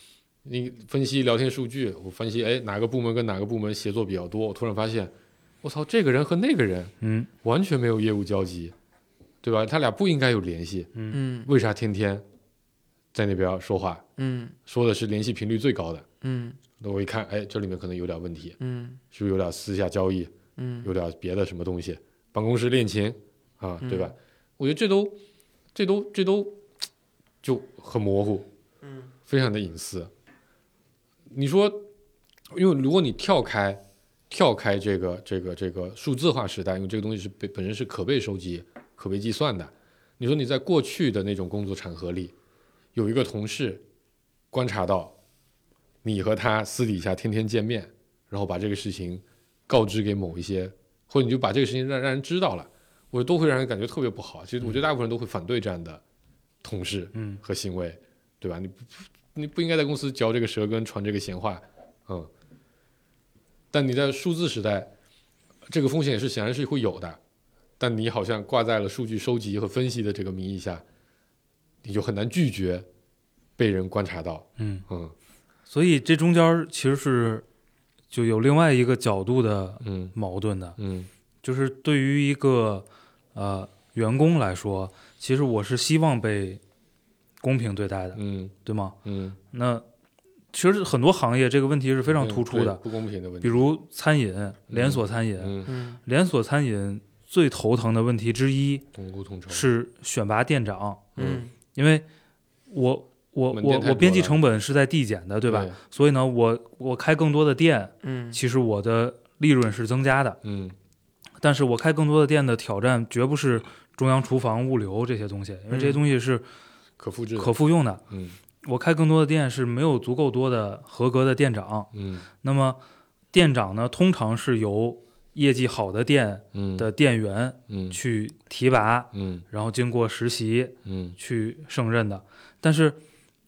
你分析聊天数据，我分析哎哪个部门跟哪个部门协作比较多，我突然发现，我操，这个人和那个人嗯完全没有业务交集，对吧？他俩不应该有联系，嗯为啥天天在那边说话？嗯说的是联系频率最高的。嗯那我一看，哎，这里面可能有点问题，嗯是不是有点私下交易，嗯有点别的什么东西？办公室恋情啊，嗯对吧？我觉得这都，这都，这都就很模糊，嗯，非常的隐私。你说，因为如果你跳开，跳开这个这个这个数字化时代，因为这个东西是被本身是可被收集、可被计算的。你说你在过去的那种工作场合里，有一个同事观察到你和他私底下天天见面，然后把这个事情告知给某一些，或者你就把这个事情让让人知道了，我都会让人感觉特别不好。其实我觉得大部分人都会反对这样的同事嗯和行为，对吧？你不你不应该在公司嚼这个舌根，传这个闲话，嗯。但你在数字时代，这个风险也是显然是会有的，但你好像挂在了数据收集和分析的这个名义下，你就很难拒绝被人观察到，嗯。嗯所以这中间儿其实是就有另外一个角度的嗯矛盾的，嗯就是对于一个呃员工来说，其实我是希望被公平对待的，嗯对吗？嗯，那其实很多行业这个问题是非常突出对的，不公平的问题，比如餐饮、连锁餐饮，嗯，嗯连锁餐饮最头疼的问题之一同工同酬，是选拔店长，嗯因为我我门店我太多我边际了成本是在递减的，对对吧？？所以呢，我我开更多的店。嗯其实我的利润是增加的，嗯但是我开更多的店的挑战绝不是中央厨房、物流这些东西，因为这些东西是可复制的，可复用的。嗯我开更多的店是没有足够多的合格的店长，嗯那么店长呢，通常是由业绩好的店嗯的店员嗯去提拔，嗯然后经过实习嗯，去胜任的。但是